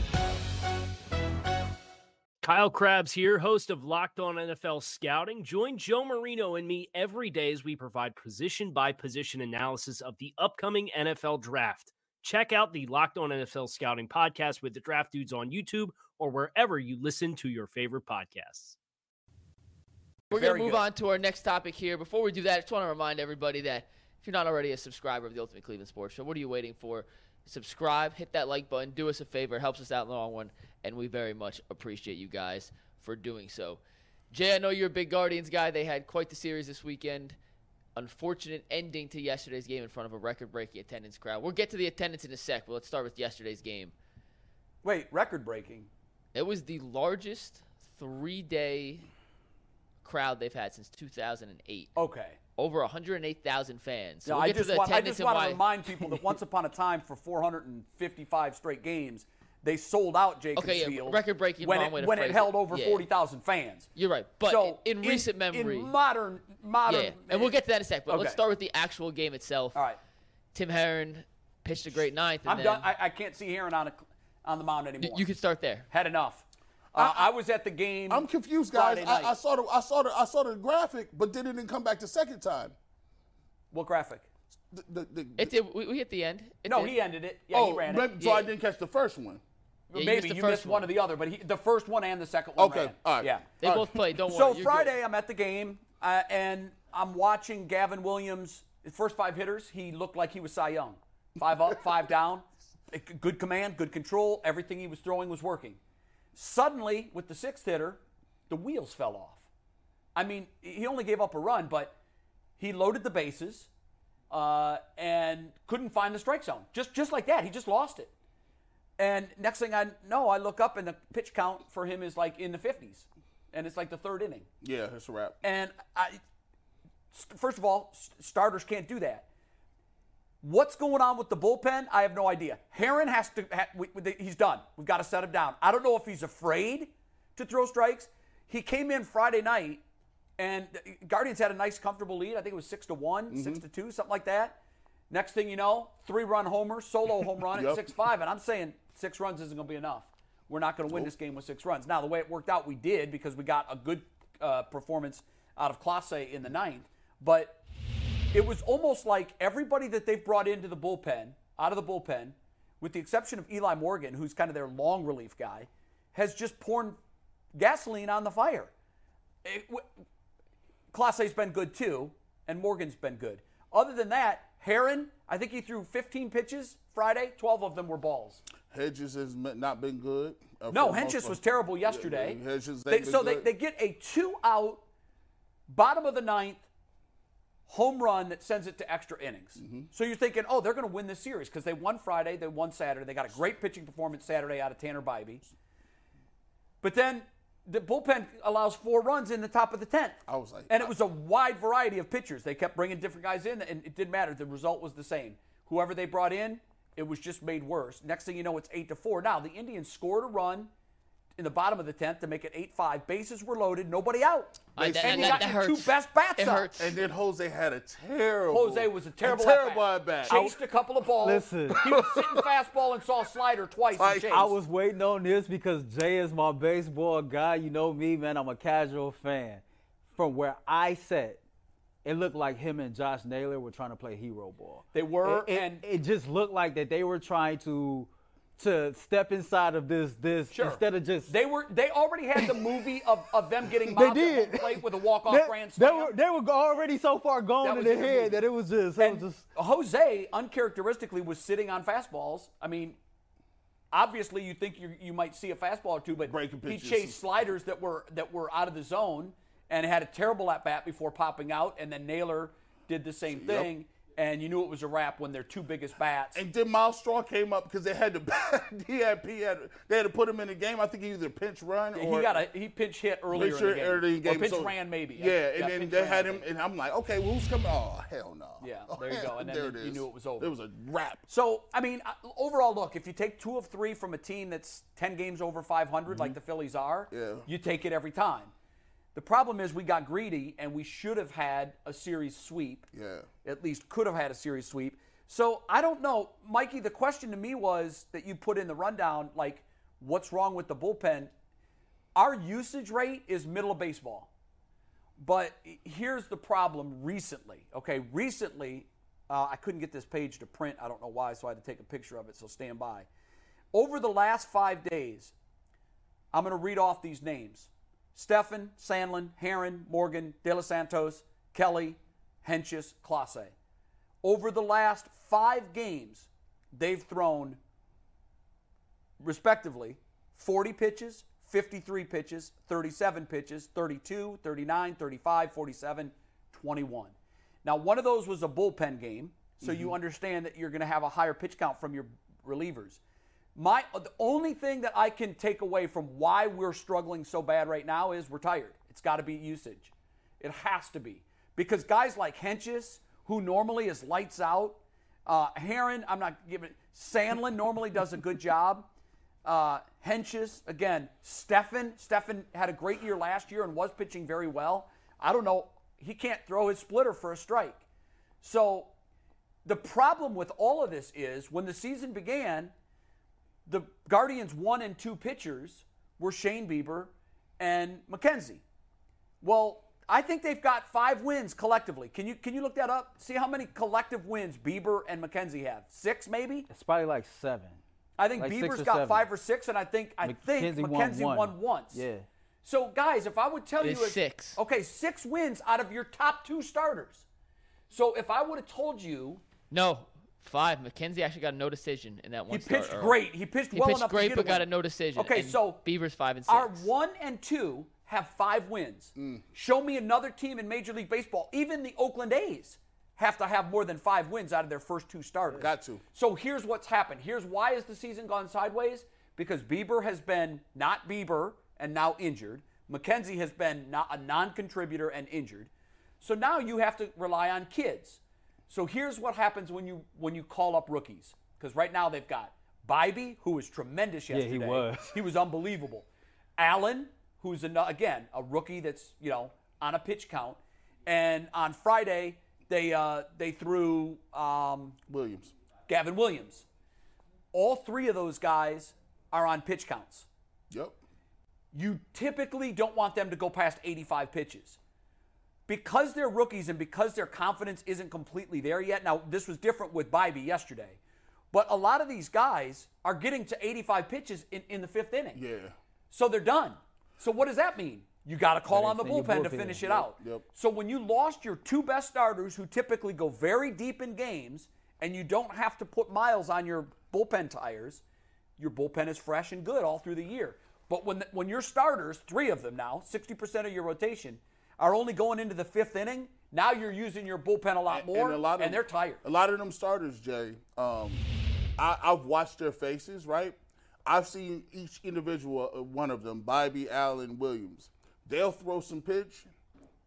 Kyle Krabs here, host of Locked On NFL Scouting. Join Joe Marino and me every day as we provide position by position analysis of the upcoming NFL draft. Check out the Locked On NFL Scouting podcast with the draft dudes on YouTube or wherever you listen to your favorite podcasts. We're going Very to move good. on to our next topic here. Before we do that, I just want to remind everybody that if you're not already a subscriber of the Ultimate Cleveland Sports Show, what are you waiting for? Subscribe, hit that like button, do us a favor. It helps us out in the long run, and we very much appreciate you guys for doing so. Jay, I know you're a big Guardians guy. They had quite the series this weekend. Unfortunate ending to yesterday's game in front of a record breaking attendance crowd. We'll get to the attendance in a sec, but let's start with yesterday's game. Wait, record breaking. It was the largest three day crowd they've had since 2008. Okay. over 108,000 fans. So Yeah, we'll I get to just, the want, I attendance just and want to why. remind people that once upon a time, for 455 straight games, they sold out Jacobs Okay, yeah, Field. record-breaking, when wrong it, way to when it phrase it. held over Yeah. 40,000 fans. You're right, but so in, in recent memory, in modern, modern, yeah, and we'll get to that in a sec. But Okay. let's start with the actual game itself. All right, Tim Heron pitched a great ninth, and I'm then done. I, I can't see Heron on a, on the mound y- anymore. you can start there. had enough. Uh, I, was at the game. I'm confused, guys. Friday night. I, I saw the I saw the I saw the graphic, but then it didn't come back the second time. what graphic? The, the, the, It did. We, we hit the end. It No, did. he ended it. Yeah, oh, he ran it. maybe- so I Yeah. didn't catch the first one. Yeah, you Maybe the you first missed one. or the other, but he, the first one and the second one. Okay, ran. all right. Yeah. They All both right. played. Don't worry. So you're good. Friday, I'm at the game, uh, and I'm watching Gavin Williams. His first five hitters, he looked like he was Cy Young. Five up, five down. Eh, g- Good command, good control. Everything he was throwing was working. Suddenly, with the sixth hitter, the wheels fell off. I mean, he only gave up a run, but he loaded the bases uh, and couldn't find the strike zone. Just just like that, he just lost it. And next thing I know, I look up and the pitch count for him is like in the 50s, and it's like the third inning. Yeah, it's a wrap. And I, st- first of all, s- starters can't do that. What's going on with the bullpen? I have no idea. Heron has to. Ha, we, we- they- he's done. We've got to set him down. I don't know if he's afraid to throw strikes. He came in Friday night, and the Guardians had a nice, comfortable lead. I think it was six to one, six to two, something like that. Next thing you know, three-run homer, solo home run at Yep. six-five, and I'm saying six runs isn't going to be enough. We're not going to win this game with six runs. Now, the way it worked out, we did because we got a good uh, performance out of Classe in the ninth. But it was almost like everybody that they've brought into the bullpen, out of the bullpen, with the exception of Eli Morgan, who's kind of their long relief guy, has just poured gasoline on the fire. It, w- Classe's been good too, and Morgan's been good. Other than that, Heron, I think he threw 15 pitches Friday. 12 of them were balls. Hedges has m- not been good. uh, No, for the Henches most was part. terrible Yeah, yesterday. yeah, Hedges ain't They- been so they, good. they get a two out, bottom of the ninth, home run that sends it to extra innings. Mm-hmm. So you're thinking, oh, they're going to win this series because they won Friday, they won Saturday. They got a great pitching performance Saturday out of Tanner Bybee. But then the bullpen allows four runs in the top of the 10th. I was like- and it was a wide variety of pitchers. They kept bringing different guys in, and it didn't matter. The result was the same. Whoever they brought in, it was just made worse. Next thing you know, it's 8 to 4. Now, the Indians scored a run in the bottom of the 10th to make it 8 5. Bases were loaded, nobody out. I- that- and you that- got that your two hurts. best bats It out. hurts. And then Jose had a terrible. Jose was a terrible, terrible at bat. Chased a couple of balls. Listen. He was sitting fastball and saw a slider twice. and Like, chased. I was waiting on this because Jay is my baseball guy. You know me, man. I'm a casual fan. From where I sat, it looked like him and Josh Naylor were trying to play hero ball. They were, It- it- and- it just looked like that they were trying to to step inside of this this Sure. instead of just They were. They already had the movie of, of them getting they mobbed at did home plate with a walk off They- grand they, slam. were they were already so far That gone in was their their head movie. that it was just it and was just Jose uncharacteristically was sitting on fastballs. I mean, obviously you think you you might see a fastball or two, but Breaking he pitches. chased sliders that were that were out of the zone and had a terrible at bat before popping out, and then Naylor did the same thing. And you knew it was a wrap when their two biggest bats. And then Miles Straw came up because they had to. he had, he had, they had to put him in the game. I think he either pinch run or he got a he pinch hit earlier pinch in the run game, early in the game. or pinch So- ran maybe. Yeah, and then pinch they ran, had I him, think. and I'm like, okay, well, who's coming? Oh hell no. Yeah, there you go. And then there you- it you is. knew it was over. It was a wrap. So, I mean, uh, overall, look, if you take two of three from a team that's 10 games over 500, like the Phillies are, Mm-hmm. Yeah. you take it every time. The problem is we got greedy and we should have had a series sweep. Yeah. At least could have had a series sweep. So I don't know, Mikey. The question to me was that you put in the rundown, like, what's wrong with the bullpen? Our usage rate is middle of baseball. But here's the problem recently. Okay, recently, uh, I couldn't get this page to print. I don't know why, so I had to take a picture of it, so stand by. Over the last five days, I'm going to read off these names Stefan, Sandlin, Heron, Morgan, De Los Santos, Kelly, Henches, Classe. Over the last five games, they've thrown respectively 40 pitches, 53 pitches, 37 pitches, 32, 39, 35, 47, 21. Now, one of those was a bullpen game, so you understand that you're going to have a higher pitch count from your relievers. My the only thing that I can take away from why we're struggling so bad right now is we're tired. It's got to be usage. It has to be because guys like Henches, who normally is lights out, uh, Heron, I'm not giving Sandlin normally does a good job. Uh, Henches again, Stefan. Stefan had a great year last year and was pitching very well. I don't know. He can't throw his splitter for a strike. So the problem with all of this is when the season began, the Guardians' one and two pitchers were Shane Bieber and McKenzie. Well, I think they've got five wins collectively. Can you can you look that up? See how many collective wins Bieber and McKenzie have? Six, maybe. It's probably like seven. I think Like six Bieber's or got seven. five or six, and I think I think McKenzie won McKenzie won, one. once. Yeah. So guys, if I would tell It you is six. okay, six wins out of your top two starters. So if I would have told you No, five. McKenzie actually got a no decision in that he one. start pitched early. great, he pitched He well pitched enough to great, get but got a win. no decision. Okay, and so Beaver's five and six. Our one and two have five wins. Mm. Show me another team in Major League Baseball. Even the Oakland A's have to have more than five wins out of their first two starters. Got to. So here's what's happened. Here's why is the season gone sideways? Because Bieber has been not Bieber and now injured. McKenzie has been not a non-contributor and injured. So now you have to rely on kids. So here's what happens when you when you call up rookies. Because right now they've got Bybee, who was tremendous he yesterday. was. He was unbelievable. Allen, who's an, again a rookie that's you know on a pitch count, and on Friday they uh, they threw um, Williams. Gavin Williams. All three of those guys are on pitch counts. Yep. You typically don't want them to go past 85 pitches. Because they're rookies and because their confidence isn't completely there yet. Now, this was different with Bybee yesterday, but a lot of these guys are getting to 85 pitches in, in the fifth inning. Yeah. So they're done. So what does that mean? You got to call on the it's in your bullpen to bullpen. finish it Yep, out. yep. So when you lost your two best starters who typically go very deep in games and you don't have to put miles on your bullpen tires, your bullpen is fresh and good all through the year. But when the, when your starters, three of them now, 60% of your rotation are only going into the 5th inning, now you're using your bullpen a lot more and, they're tired. A lot of them starters, Jay. Um, I, I've watched their faces, right? I've seen each individual, uh, one of them, Bybee, Allen, Williams. They'll throw some pitch